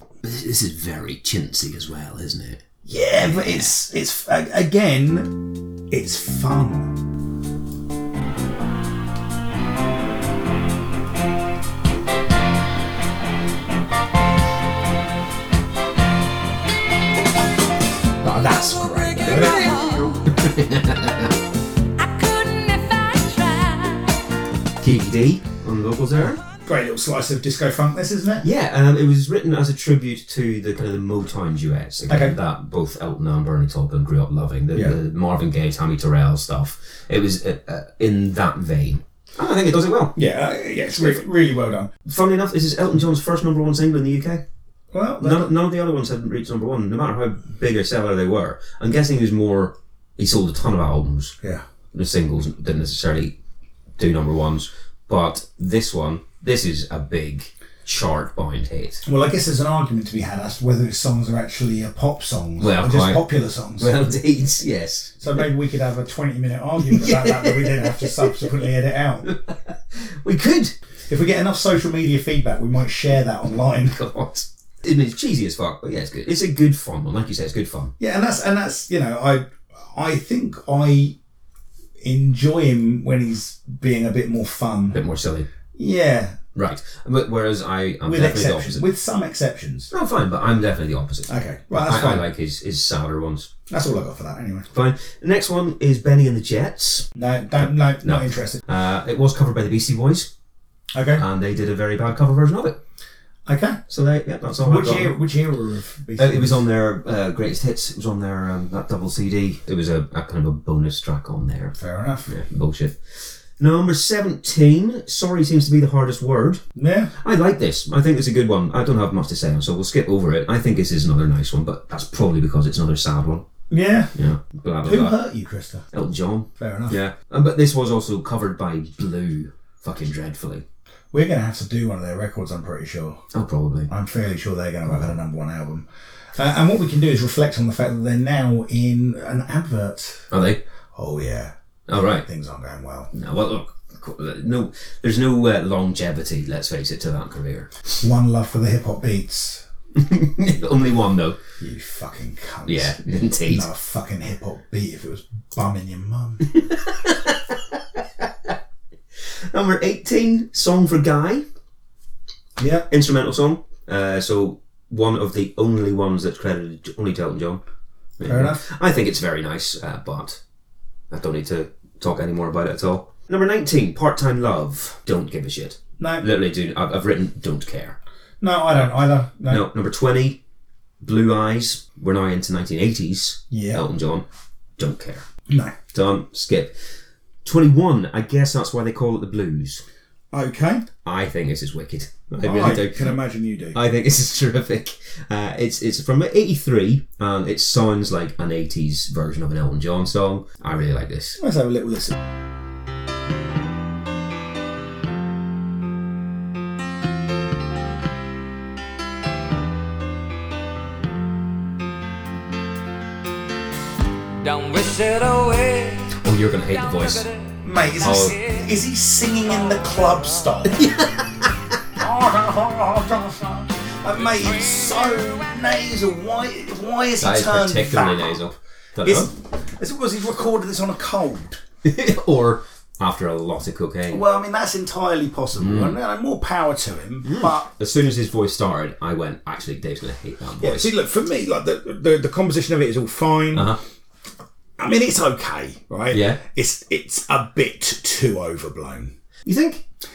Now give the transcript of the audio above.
This this is very chintzy as well, isn't it? Yeah, but it's it's a- again, it's fun. Oh, that's great. Keith D on vocals there. Great little slice of disco funk, this isn't it? Yeah, um, it was written as a tribute to the kind of the Motown duets again, Okay. that both Elton and Bernie Taupin grew up loving the, Yeah. the Marvin Gaye, Tammy Terrell stuff. It was uh, uh, in that vein. And Oh, I think it does it well. Yeah, uh, yeah, it's really, really well done. Funnily enough, this is Elton John's first number one single in the UK. Well, that- None, none of the other ones had reached number one, no matter how big a seller they were. I'm guessing he was more. He sold a ton of albums. yeah, the singles didn't necessarily do number ones, but this one, this is a big chart bound hit. Well, I guess there's an argument to be had as to whether its songs are actually uh, pop songs Well, or just quite. popular songs. Well, indeed, yes. so maybe we could have a 20 minute argument about that that we then have to subsequently edit out. We could. If we get enough social media feedback, we might share that online. God. I mean, it's cheesy as fuck, but yeah, it's good. It's a good fun one. Like you said, it's good fun. Yeah, and that's and that's you know I I think I enjoy him when he's being a bit more A fun. bit more silly. Yeah, Right. But whereas I, I'm with definitely the exceptions, opposite. with some exceptions. no, fine, but I'm definitely the opposite. Okay, well that's I, I fine. like his, his sadder ones. That's all I got for that anyway. Fine. The next one is Benny and the Jets. No, don't, no, No. not interested. Uh, it was covered by the Beastie Boys, Okay, and they did a very bad cover version of it. okay. So they, yeah, that's all. I've Which got. era? Which era of? Beastie Uh, it was Boys? on their uh, greatest hits. It was on their um, that double CD. It was a, a kind of a bonus track on there. Fair enough. Yeah, bullshit. Number seventeen. Sorry seems to be the hardest word. Yeah. I like this. I think it's a good one. I don't have much to say on, so we'll skip over it. I think this is another nice one, but that's probably because it's another sad one. Yeah. Yeah, blah blah Who blah. hurt you, Krista? Elton John. Fair enough. Yeah, Um, but this was also covered by Blue. Fucking dreadfully. We're going to have to do one of their records, I'm pretty sure. Oh, probably. I'm fairly sure they're going to have had a number one album. Uh, and what we can do is reflect on the fact that they're now in an advert. Are they? Oh, yeah. All right. Things aren't going well. No, well, look. qu- No, there's no uh, longevity. Let's face it to that career. One love for the hip hop beats. Only one though. You fucking cunt. Yeah, indeed. Not a fucking hip hop beat if it was bumming your mum. Number eighteen, song for Guy, yeah. instrumental song. Uh, so one of the only ones that's credited to- only to Elton John. Fair enough. I think it's very nice, uh, but I don't need to talk any more about it at all. Number nineteen, part time love. Don't give a shit. No, Literally, do. I've, I've written don't care. no, I don't either. No. No, number twenty, Blue Eyes. We're now into nineteen eighties. Yeah. Elton John. Don't care. No. Done. Skip. Twenty-one. I guess that's why they call it the blues. Okay. I think this is wicked. I really I do. can imagine you do. I think this is terrific. Uh, it's it's from '83, and it sounds like an '80s version of an Elton John song. I really like this. Let's have a little listen. Don't wish it away. Oh, you're gonna hate the voice. Mate, is he, Oh. is he singing in the club style? Uh, mate, it's so nasal. Why, why is he That is turned particularly that? nasal. It's, it's, was he recorded this on a cold? Dunno. or after a lot of cocaine. Well, I mean, that's entirely possible. Mm. And, uh, more power to him. But as soon as his voice started, I went, actually, Dave's gonna hate that yeah, voice. see, look for me, like the the, the composition of it is all fine. Uh-huh. I mean, it's okay, right? Yeah. it's it's a bit too overblown. you think?